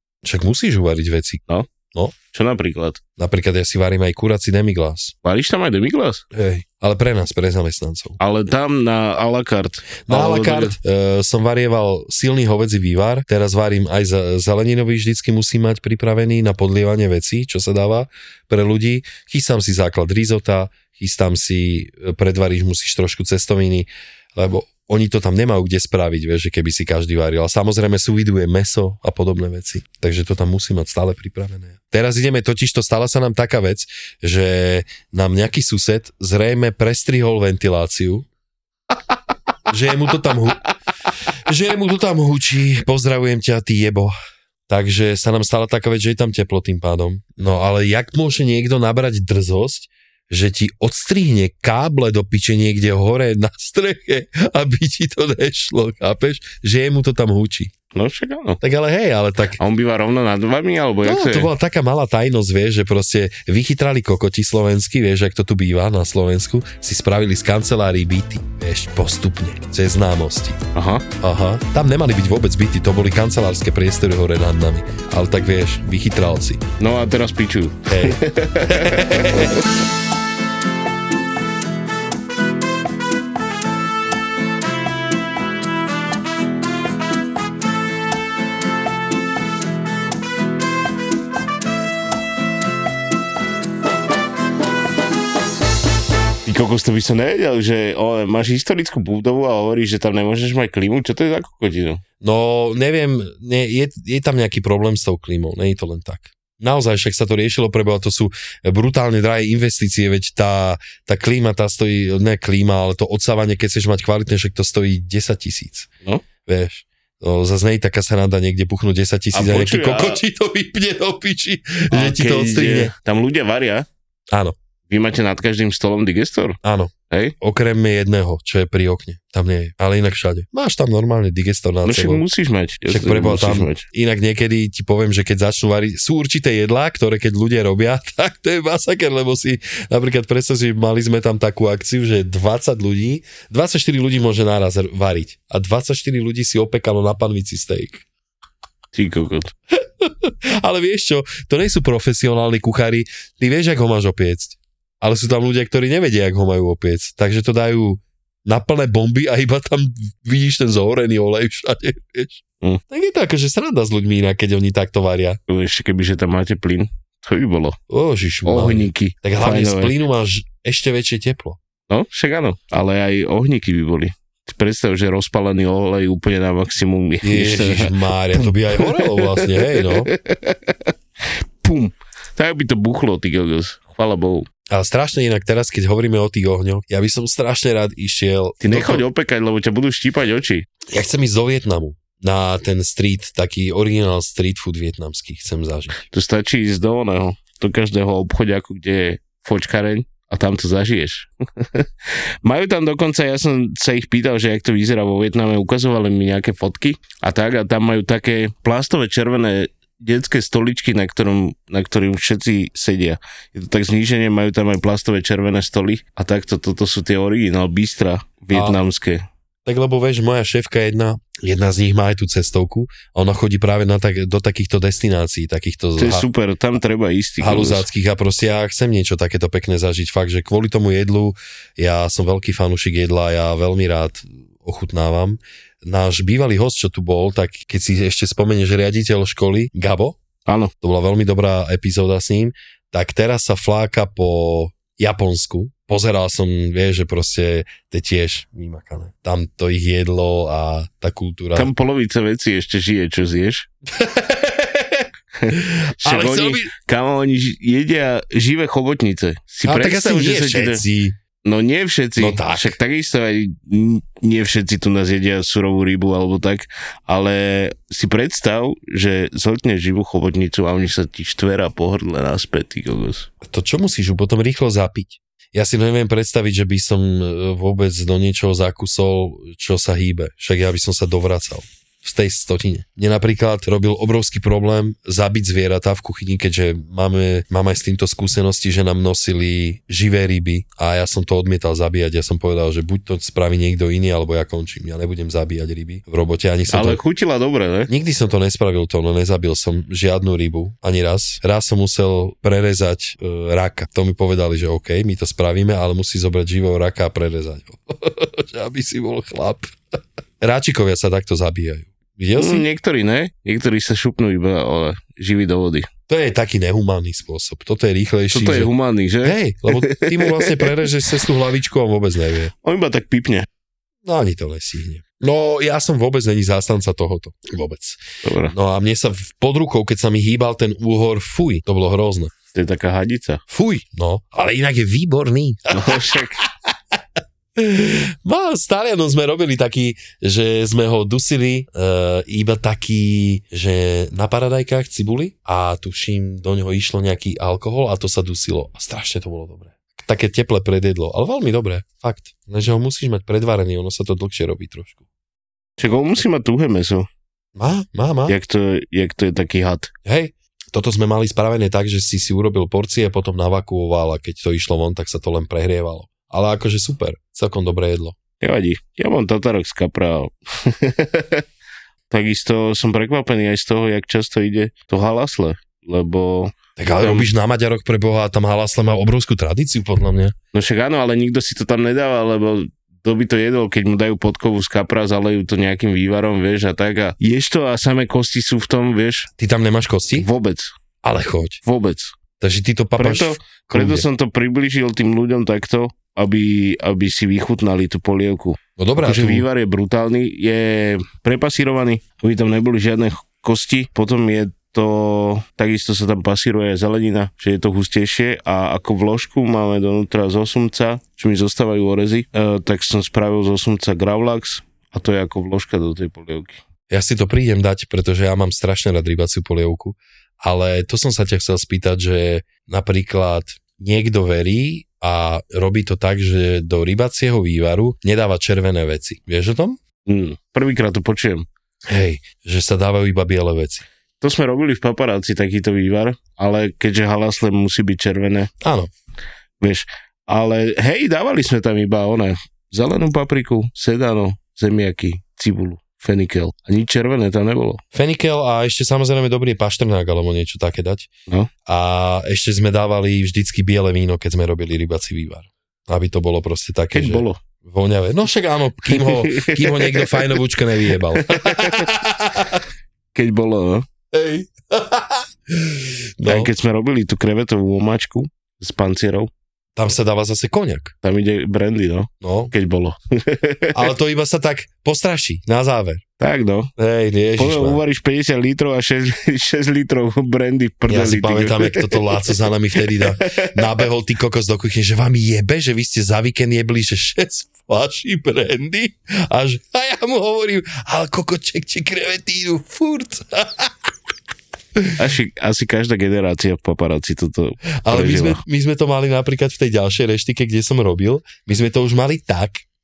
Však musíš uvariť veci. Čo napríklad? Napríklad ja si varím aj kurací demiglas. Varíš tam aj demiglas? Hej. Ale pre nás, pre zamestnancov. Ale tam na a la carte. Na la Alebo teda- carte e, som varieval silný hovedzí vývar, teraz varím aj za- zeleninový, vždycky musím mať pripravený na podlievanie veci, čo sa dáva pre ľudí. Chystám si základ rizota, chystám si, e, predvaríš musíš trošku cestoviny, lebo oni to tam nemajú kde spraviť, vieš, že keby si každý varil. A samozrejme suviduje meso a podobné veci. Takže to tam musí mať stále pripravené. Teraz ideme, totiž to stala sa nám taká vec, že nám nejaký sused zrejme prestrihol ventiláciu že mu to tam hu... že mu to tam hučí, pozdravujem ťa, ty jebo. Takže sa nám stala taká vec, že je tam teplo tým pádom. No ale jak môže niekto nabrať drzosť, že ti odstrihne káble do piče niekde hore na streche, aby ti to nešlo, chápeš? Že mu to tam hučí. No však áno. Tak ale hej, ale tak... A on býva rovno nad vami, alebo No, jak to, to je? bola taká malá tajnosť, vieš, že proste vychytrali kokoti slovenský, vieš, ak to tu býva na Slovensku, si spravili z kancelárií byty, vieš, postupne, cez známosti. Aha. Aha, tam nemali byť vôbec byty, to boli kancelárske priestory hore nad nami. Ale tak vieš, vychytral si. No a teraz pičujú. Hej. Ty kokos, to by som nevedel, že o, máš historickú budovu a hovoríš, že tam nemôžeš mať klimu. Čo to je za kokotinu? No, neviem, ne, je, je tam nejaký problém s tou klímou, nie je to len tak. Naozaj, však sa to riešilo, preboha, to sú brutálne drahé investície, veď tá, tá klíma, tá stojí, ne klíma, ale to odsávanie, keď chceš mať kvalitné, však to stojí 10 tisíc. No. Vieš, no, zase nej taká saranda niekde puchnú 10 tisíc a, A nejaký počuj, a- kokoti to vypne do piči, že A ti to keď, odstrihne. e, Tam ľudia varia Áno, Vy máte nad každým stolom digestor? Áno. Hej? Okrem jedného, čo je pri okne. Tam nie je. Ale inak všade. Máš tam normálne digestor na No však sebou. musíš mať. Však Jasne, preboha musíš tam. mať. Inak niekedy ti poviem, že keď začnú variť, sú určité jedlá, ktoré keď ľudia robia, tak to je masaker, lebo si napríklad predstav si, mali sme tam takú akciu, že 20 ľudí, 24 ľudí môže naraz r- variť. A 24 ľudí si opekalo na panvici steak. Ty kokot. Ale vieš čo, to nie sú profesionálni kuchári, ty vieš, ako ho máš opiecť. Ale sú tam ľudia, ktorí nevedia, ako ho majú opiecť. Takže to dajú na plné bomby a iba tam vidíš ten zohorený olej všade, vieš. Mm. Tak je to akože sranda s ľuďmi inak, keď oni takto varia. Ešte keby, že tam máte plyn. To by bolo. Ožiš, Ohníky. Tak hlavne z Fajnové. plynu máš ešte väčšie teplo. No, však áno. Ale aj ohníky by boli. Ty Predstav, že rozpálený olej úplne na maximum. je Ježiš Mária, to by aj horelo vlastne, hej no. Pum. Tak by to buchlo, ty kokos. Chvala Bohu. Ale strašne inak teraz, keď hovoríme o tých ohňoch, ja by som strašne rád išiel... Ty nechoď opekať, lebo ťa budú štípať oči. Ja chcem ísť do Vietnamu na ten street, taký originál street food vietnamský chcem zažiť. To stačí ísť do oného, do každého obchodiaku, kde je fočkareň a tam to zažiješ. Majú tam dokonca, ja som sa ich pýtal, že jak to vyzerá vo Vietname, ukazovali mi nejaké fotky a tak a tam majú také plastové červené detské stoličky, na, ktorom, na ktorým všetci sedia. Je to tak zníženie, majú tam aj plastové červené stoly a takto toto sú tie originál bistra vietnamské. Tak lebo vieš, moja šéfka jedna, jedna z nich má aj tú cestovku a ona chodí práve na tak, do takýchto destinácií, takýchto To je ha- super, tam treba ísť. ty kokos. haluzáckých a proste ja chcem niečo takéto pekné zažiť. Fakt, že kvôli tomu jedlu, ja som veľký fanúšik jedla, ja veľmi rád ochutnávam. Náš bývalý host, čo tu bol, tak keď si ešte spomenieš riaditeľ školy, Gabo, Áno, to bola veľmi dobrá epizóda s ním, tak teraz sa fláka po Japonsku. Pozeral som, vieš, že proste to je tiež vymakané. Tam to ich jedlo a tá kultúra. tam polovica vecí ešte žije, čo zješ. Však Ale chcel oni- by... Kamo, oni ž- jedia živé chobotnice. Si A tak asi predstav, nie že sa ti to- všetci. No nie všetci. No tak. Však takisto aj n- nie všetci tu nás jedia surovú rybu alebo tak, ale si predstav, že zhltneš živú chobotnicu a oni sa ti štvera po hrdle naspäť, ty kokos. to čo musíš ju potom rýchlo zapiť? Ja si neviem predstaviť, že by som e, vôbec do niečoho zakusol, čo sa hýbe. Však ja by som sa dovracal v tej stotine. Mne napríklad robil obrovský problém zabiť zvieratá v kuchyni, keďže máme, mám aj s týmto skúsenosti, že nám nosili živé ryby a ja som to odmietal zabíjať. Ja som povedal, že buď to spraví niekto iný, alebo ja končím. Ja nebudem zabíjať ryby v robote. Ani som to... Ale chutila dobre, ne? Nikdy som to nespravil to, no nezabil som žiadnu rybu, ani raz. Raz som musel prerezať e, raka. To mi povedali, že OK, my to spravíme, ale musí zobrať živého raka a prerezať ho. že aby si bol chlap. Ráčikovia sa takto zabíjajú. Videl si? Mm, niektorí ne, niektorí sa šupnú iba ale živý do vody. To je taký nehumánny spôsob. Toto je rýchlejší. Toto je že- humánny, že? Hej, lebo ty mu vlastne prerežeš cez tú hlavičku a on vôbec nevie. On iba tak pipne. No ani to nesíhne. No ja som vôbec není zástanca tohoto. Vôbec. Dobre, No a mne sa v- pod rukou, keď sa mi hýbal ten úhor, fuj, to bolo hrozné. to je taká hadica. Fuj, no, ale inak je výborný. No však, No, s Talianom sme robili taký, že sme ho dusili uh, iba taký, že na paradajkách cibuli a tuším, do neho išlo nejaký alkohol a to sa dusilo. A strašne to bolo dobré. Také teple predjedlo, ale veľmi dobré, fakt. Lenže ho musíš mať predvarený, ono sa to dlhšie robí trošku. však on musí mať tuhé meso, Má, má, má. jak to, jak to je taký had. Hej, toto sme mali spravené tak, že si si urobil porcie, potom navakuoval a keď to išlo von, tak sa to len prehrievalo. Ale akože super, celkom dobré jedlo. Nevadí, ja mám tatarok z kapra. ale- Takisto som prekvapený aj z toho, jak často ide to halasle, lebo... Tak ale Tam- robíš na Maďarok pre Boha a tam Halasle má obrovskú tradíciu podľa mňa. No však áno, ale nikto si to tam nedáva, lebo kto by to jedol, keď mu dajú podkovu z kapra, zalejú to nejakým vývarom, vieš, a tak a ješ to a samé kosti sú v tom, vieš, Ty tam nemáš kosti? vôbec, Ale choď. vôbec. Takže ty to papáš. Preto, Preto... preto kľude. som to priblížil tým ľuďom takto, aby, aby si vychutnali tú polievku. No dobrá, že Akože vývar je brutálny, je prepasírovaný, aby tam neboli žiadne ch- kosti, potom je to, takisto sa tam pasíruje aj zelenina, že je to hustejšie a ako vložku máme donútra z osumca, čo mi zostávajú orezy, e, tak som spravil z osumca gravlax a to je ako vložka do tej polievky. ja si to prídem dať, pretože ja mám strašne rád rybaciu polievku. Ale to som sa ťa chcel spýtať, že napríklad niekto verí a robí to tak, že do rybacieho vývaru nedáva červené veci. Vieš o tom? Mm. Prvýkrát to počujem. Hej, že sa dávajú iba biele veci. To sme robili v paparáci takýto vývar, ale keďže halasle musí byť červené, Áno, vieš. Ale hej, dávali sme tam iba one, zelenú papriku, sedano, zemiaky, cibulu, fenikel. A nič červené tam nebolo. fenikel a ešte samozrejme dobrý je paštrnák alebo niečo také dať. No. A ešte sme dávali vždycky biele víno, keď sme robili rybací vývar. Aby to bolo proste také, že Keď bolo. voňavé. No však áno, kým ho, kým ho niekto fajnovúčka nevyjebal. Keď bolo, no. Hej. no. Aj No, keď sme robili tú krevetovú omáčku s pancierou, tam sa dáva zase koniak. tam ide brandy, no. No, Keď bolo. ale to iba sa tak postraší na záver. Tak, no. Hej, Potom ježišmar. uvaríš 50 litrov a 6, 6 litrov brandy v prdeli. Ja si ty pamätám, kokos. jak toto Láco za nami vtedy na, nabehol ty kokos do kuchyne, že vám jebe, že vy ste za víkend jebli, že 6 fľaší brandy a, že, a ja mu hovorím, ale kokoček či krevetínu, furt. Asi, asi každá generácia v paparáci toto Ale my sme, prežila. my sme to mali napríklad v tej ďalšej reštike, kde som robil, my sme to už mali tak,